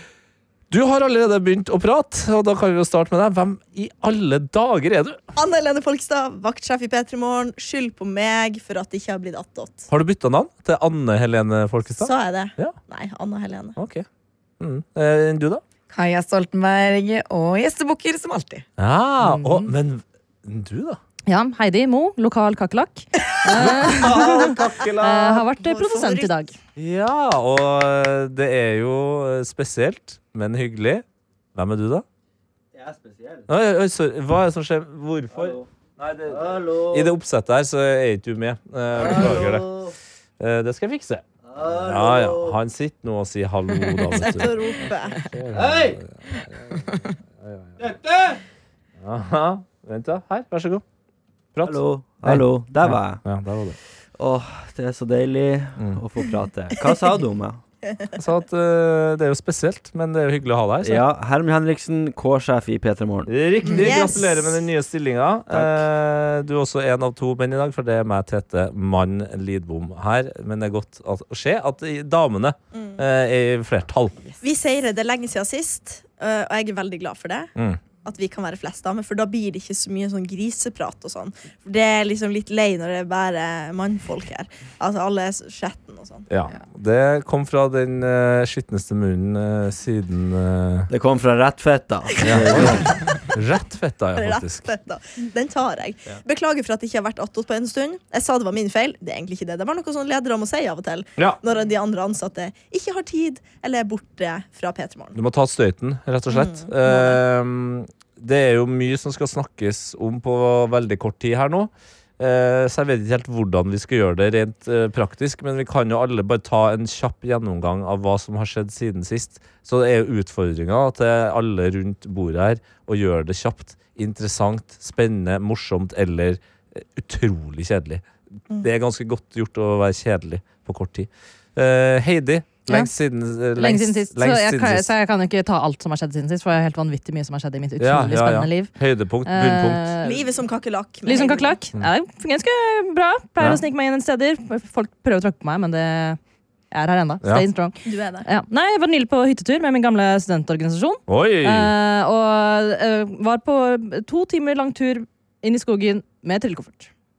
Du har allerede begynt å prate, og da kan vi jo starte med deg. Hvem i alle dager er du? Anne Helene Folkstad, vaktsjef i P3 Morgen. Skyld på meg for at det ikke har blitt attåt. Har du bytta navn til Anne Helene Folkestad? Sa jeg det? Ja. Nei, Anna Helene. Ok. Mm. Eh, du, da? Kaja Stoltenberg og gjestebukker som alltid. Ja, Ah, og, men du, da? Ja, Heidi Mo, lokal kakerlakk. eh, har vært eh, Vår produsent favoritt. i dag. Ja, og eh, det er jo eh, spesielt, men hyggelig. Hvem er du, da? Jeg er spesiell. Oi, oi, sorry. Hva er det som skjer? Hvorfor? Hallo. Nei, det, Hallo. I det oppsettet her så er ikke du med. Eh, Beklager det. Eh, Det skal jeg fikse. Ja, ja. Han sitter nå og sier hallo, da. Vet Sitter du. og roper. Hei! Dette! Aha. Vent, da. Her, vær så god. Prat. Hallo. Hallo. Der var jeg. Ja, der var det. Åh, det er så deilig Mm. å få prate. Hva sa du om meg? Jeg sa at eh, det er jo spesielt, men det er jo hyggelig å ha deg her. så- Ja, Herman Henriksen, K-sjef i P3 Morgen. Riktig. Yes. Gratulerer med den nye stillinga. Eh, du er også en av to menn i dag, for det er meg, Tete Mann Lidbom her. Men det er godt at- å se at i- damene Mm. eh, er i flertall. Vi seirer det lenge siden sist, øh, og jeg er veldig glad for det. Mm. At vi kan være flest damer, for da blir det ikke så mye sånn griseprat og sånn. For Det er liksom litt lei når det er bare mannfolk her. Altså alle er skjetten og sånn. Ja. Det kom fra den uh, skitneste munnen eh, siden eh, Det kom fra Rettfetta. Rett fetta, ja, faktisk. Rett, da. Den tar jeg. Beklager for at det ikke har vært attåt på en stund. Jeg sa det var min feil. Det er egentlig ikke det. Det var noe sånn ledere må si av og til. Ja. Når de andre ansatte ikke har tid eller er borte fra P3 Du Morgen. må ta støyten, rett og Mm, slett. Eh, det er jo mye som skal snakkes om på veldig kort tid her nå. Eh, så jeg vet ikke helt hvordan vi skal gjøre det rent eh, praktisk, men vi kan jo alle bare ta en kjapp gjennomgang av hva som har skjedd siden sist. Så det er jo utfordringa til alle rundt bordet her å gjøre det kjapt, interessant, spennende, morsomt eller eh, utrolig kjedelig. Mm. Det er ganske godt gjort å være kjedelig på kort tid. Eh, Heidi, Ja. lenge siden, eh, Lenge siden sist. Så lengst jeg, siden kan, sist. så jeg kan jo ikke ta alt som har skjedd siden sist, for det er helt vanvittig mye som har skjedd i mitt utrolig Ja, ja, ja. spennende liv. Høydepunkt, bunnpunkt. Mm. Eh, Livet som kakerlakk. Liv som kakerlakk. Ja, det fungerer ganske bra. Pleier Ja. å snike meg inn en steder. Folk prøver å tråkke på meg, men det jeg er her ennå. Ja. Stay strong. Du er det. Ja. Nei, jeg var nylig på hyttetur med min gamle studentorganisasjon. Oi! Eh, og eh, var på to timer lang tur inn i skogen med trillekoffert.